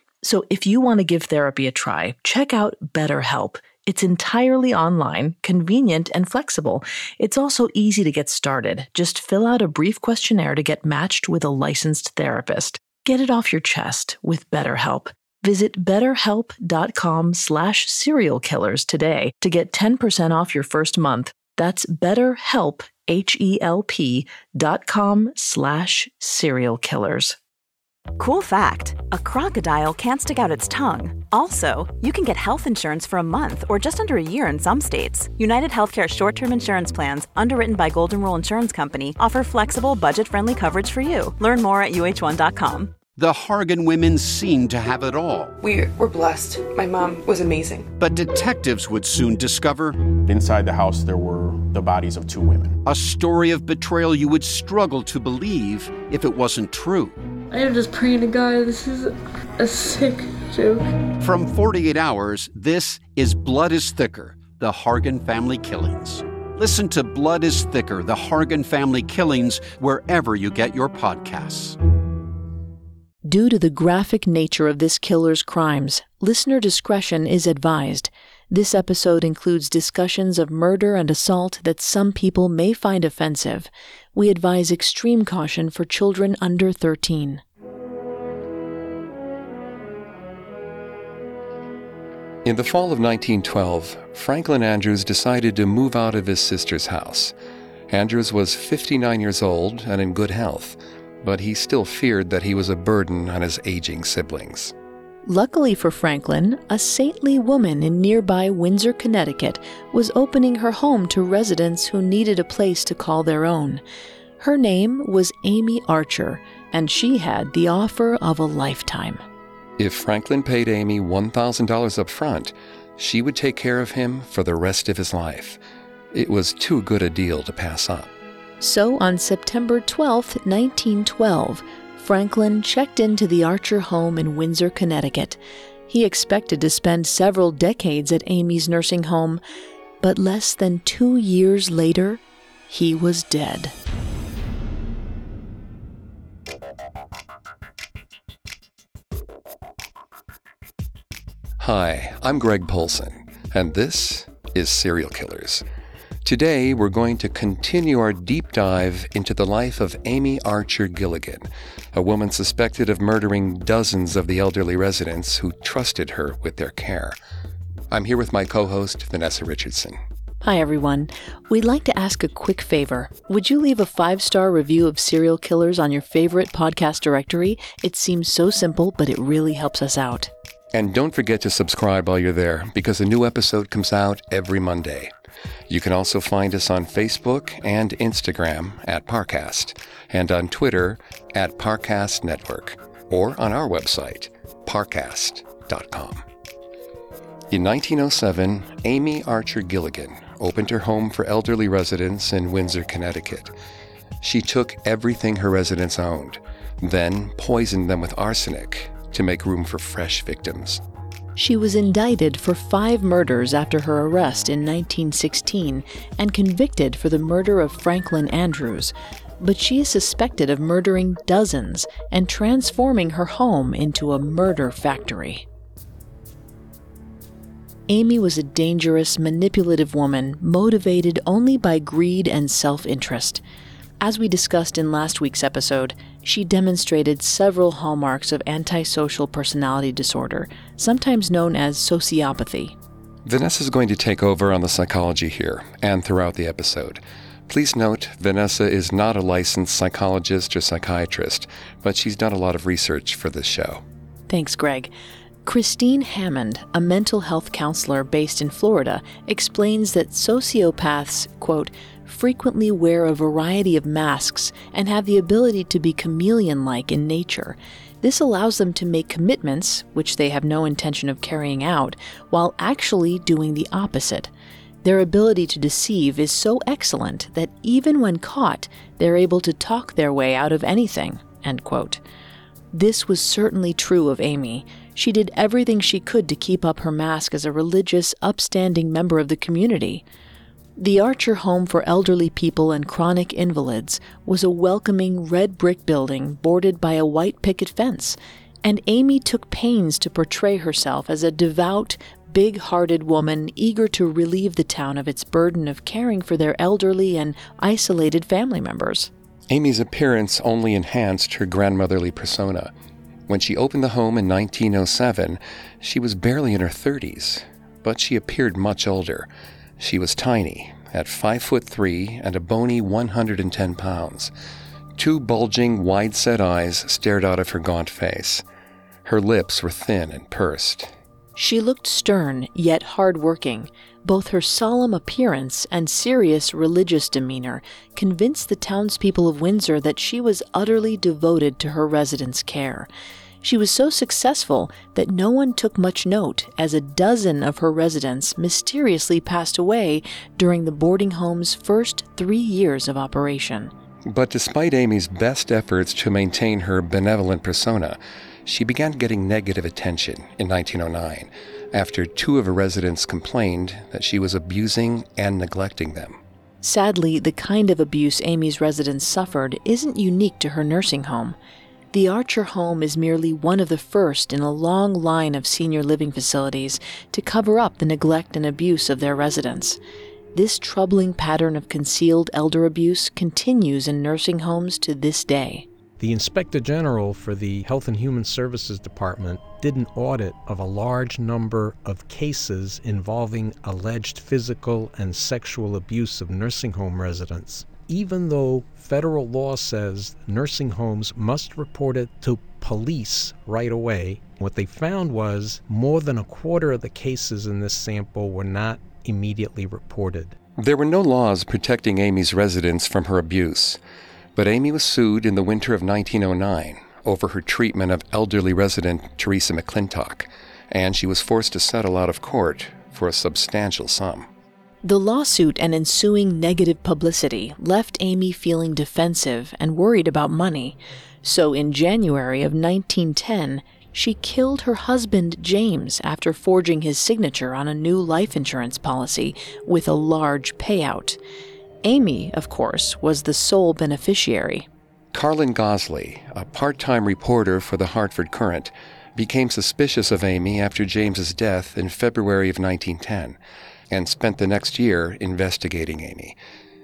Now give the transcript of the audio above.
So if you want to give therapy a try, check out BetterHelp. It's entirely online, convenient, and flexible. It's also easy to get started. Just fill out a brief questionnaire to get matched with a licensed therapist. Get it off your chest with BetterHelp. Visit betterhelp.com slash serial killers today to get 10% off your first month. That's betterhelp, H-E-L-P dot com slash serial killers. Cool fact a crocodile can't stick out its tongue. Also, you can get health insurance for a month or just under a year in some states. United Healthcare short term insurance plans, underwritten by Golden Rule Insurance Company, offer flexible, budget friendly coverage for you. Learn more at uh1.com. The Hargan women seemed to have it all. We were blessed. My mom was amazing. But detectives would soon discover Inside the house, there were the bodies of two women. a story of betrayal you would struggle to believe if it wasn't true. I am just praying to God. This is a sick joke. From 48 Hours, this is Blood is Thicker The Hargan Family Killings. Listen to Blood is Thicker The Hargan Family Killings wherever you get your podcasts. Due to the graphic nature of this killer's crimes, listener discretion is advised. This episode includes discussions of murder and assault that some people may find offensive. We advise extreme caution for children under 13. In the fall of 1912, Franklin Andrews decided to move out of his sister's house. Andrews was 59 years old and in good health, but he still feared that he was a burden on his aging siblings. Luckily for Franklin, a saintly woman in nearby Windsor, Connecticut, was opening her home to residents who needed a place to call their own. Her name was Amy Archer, and she had the offer of a lifetime. If Franklin paid Amy $1,000 up front, she would take care of him for the rest of his life. It was too good a deal to pass up. So on September 12, 1912, Franklin checked into the Archer home in Windsor, Connecticut. He expected to spend several decades at Amy's nursing home, but less than two years later, he was dead. Hi, I'm Greg Polcyn, and this is Serial Killers. Today, we're going to continue our deep dive into the life of Amy Archer Gilligan, a woman suspected of murdering dozens of the elderly residents who trusted her with their care. I'm here with my co host, Vanessa Richardson. Hi, everyone. We'd like to ask a quick favor. Would you leave a five star review of serial killers on your favorite podcast directory? It seems so simple, but it really helps us out. And don't forget to subscribe while you're there, because a new episode comes out every Monday. You can also find us on Facebook and Instagram at Parcast, and on Twitter at Parcast Network, or on our website, parcast.com. In 1907, Amy Archer Gilligan opened her home for elderly residents in Windsor, Connecticut. She took everything her residents owned, then poisoned them with arsenic to make room for fresh victims. She was indicted for five murders after her arrest in 1916 and convicted for the murder of Franklin Andrews. But she is suspected of murdering dozens and transforming her home into a murder factory. Amy was a dangerous, manipulative woman motivated only by greed and self interest. As we discussed in last week's episode, she demonstrated several hallmarks of antisocial personality disorder, sometimes known as sociopathy. Vanessa's going to take over on the psychology here and throughout the episode. Please note, Vanessa is not a licensed psychologist or psychiatrist, but she's done a lot of research for this show. Thanks, Greg. Christine Hammond, a mental health counselor based in Florida, explains that sociopaths, quote, frequently wear a variety of masks and have the ability to be chameleon like in nature. This allows them to make commitments, which they have no intention of carrying out, while actually doing the opposite. Their ability to deceive is so excellent that even when caught, they're able to talk their way out of anything. End quote. This was certainly true of Amy. She did everything she could to keep up her mask as a religious, upstanding member of the community. The Archer Home for Elderly People and Chronic Invalids was a welcoming red brick building bordered by a white picket fence, and Amy took pains to portray herself as a devout, big hearted woman eager to relieve the town of its burden of caring for their elderly and isolated family members. Amy's appearance only enhanced her grandmotherly persona. When she opened the home in 1907, she was barely in her 30s, but she appeared much older. She was tiny, at 5 foot 3 and a bony 110 pounds. Two bulging, wide set eyes stared out of her gaunt face. Her lips were thin and pursed. She looked stern, yet hard-working. Both her solemn appearance and serious religious demeanor convinced the townspeople of Windsor that she was utterly devoted to her residents' care. She was so successful that no one took much note as a dozen of her residents mysteriously passed away during the boarding home's first three years of operation. But despite Amy's best efforts to maintain her benevolent persona, she began getting negative attention in 1909 after two of her residents complained that she was abusing and neglecting them. Sadly, the kind of abuse Amy's residents suffered isn't unique to her nursing home. The Archer home is merely one of the first in a long line of senior living facilities to cover up the neglect and abuse of their residents. This troubling pattern of concealed elder abuse continues in nursing homes to this day. The Inspector General for the Health and Human Services Department did an audit of a large number of cases involving alleged physical and sexual abuse of nursing home residents even though federal law says nursing homes must report it to police right away, what they found was more than a quarter of the cases in this sample were not immediately reported. There were no laws protecting Amy's residents from her abuse, but Amy was sued in the winter of 1909 over her treatment of elderly resident Teresa McClintock, and she was forced to settle out of court for a substantial sum. The lawsuit and ensuing negative publicity left Amy feeling defensive and worried about money. So in January of 1910, she killed her husband James after forging his signature on a new life insurance policy with a large payout. Amy, of course, was the sole beneficiary. Carlin Gosley, a part time reporter for the Hartford Courant, became suspicious of Amy after James's death in February of 1910 and spent the next year investigating Amy.